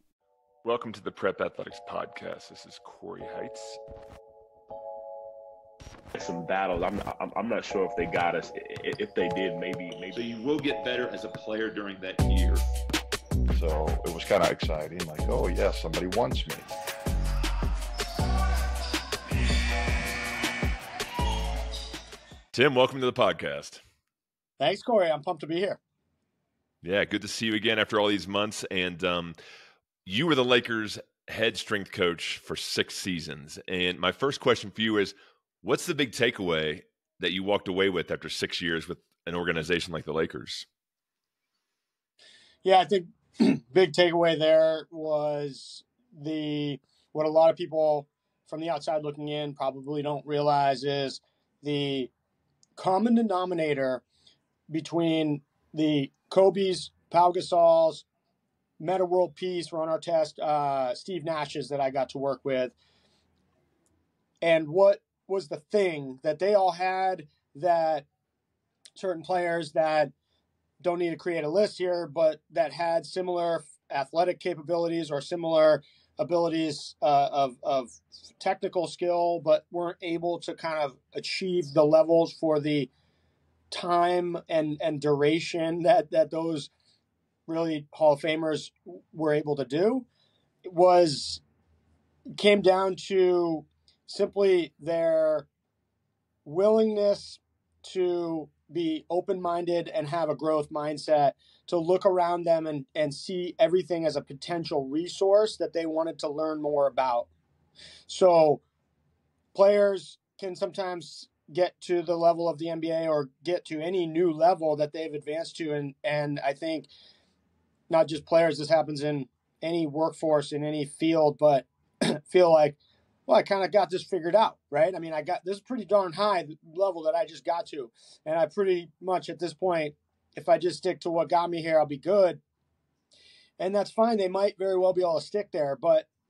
Welcome to the Prep Athletics Podcast. This is Corey Heights some battles. I'm, I'm I'm not sure if they got us. If they did, maybe maybe. So you will get better as a player during that year. So it was kind of exciting. Like, oh yeah, somebody wants me. Tim, welcome to the podcast. Thanks, Corey. I'm pumped to be here. Yeah, good to see you again after all these months. And um, you were the Lakers' head strength coach for six seasons. And my first question for you is What's the big takeaway that you walked away with after six years with an organization like the Lakers? Yeah, I think big takeaway there was the what a lot of people from the outside looking in probably don't realize is the common denominator between the Kobe's, Pau Gasol's, Metta World Peace, Ron Artest, uh, Steve Nash's that I got to work with, and what was the thing that they all had that certain players that don't need to create a list here, but that had similar athletic capabilities or similar abilities uh, of, of technical skill, but weren't able to kind of achieve the levels for the time and, and duration that, that those really Hall of Famers were able to do. Was came down to simply their willingness to be open minded and have a growth mindset to look around them and, and see everything as a potential resource that they wanted to learn more about. So, players can sometimes get to the level of the NBA or get to any new level that they've advanced to. And, and I think not just players, this happens in any workforce, in any field, but feel like well, I kind of got this figured out, right? I mean, I got this is pretty darn high level that I just got to. And I pretty much at this point, if I just stick to what got me here, I'll be good. And that's fine. They might very well be able to stick there, but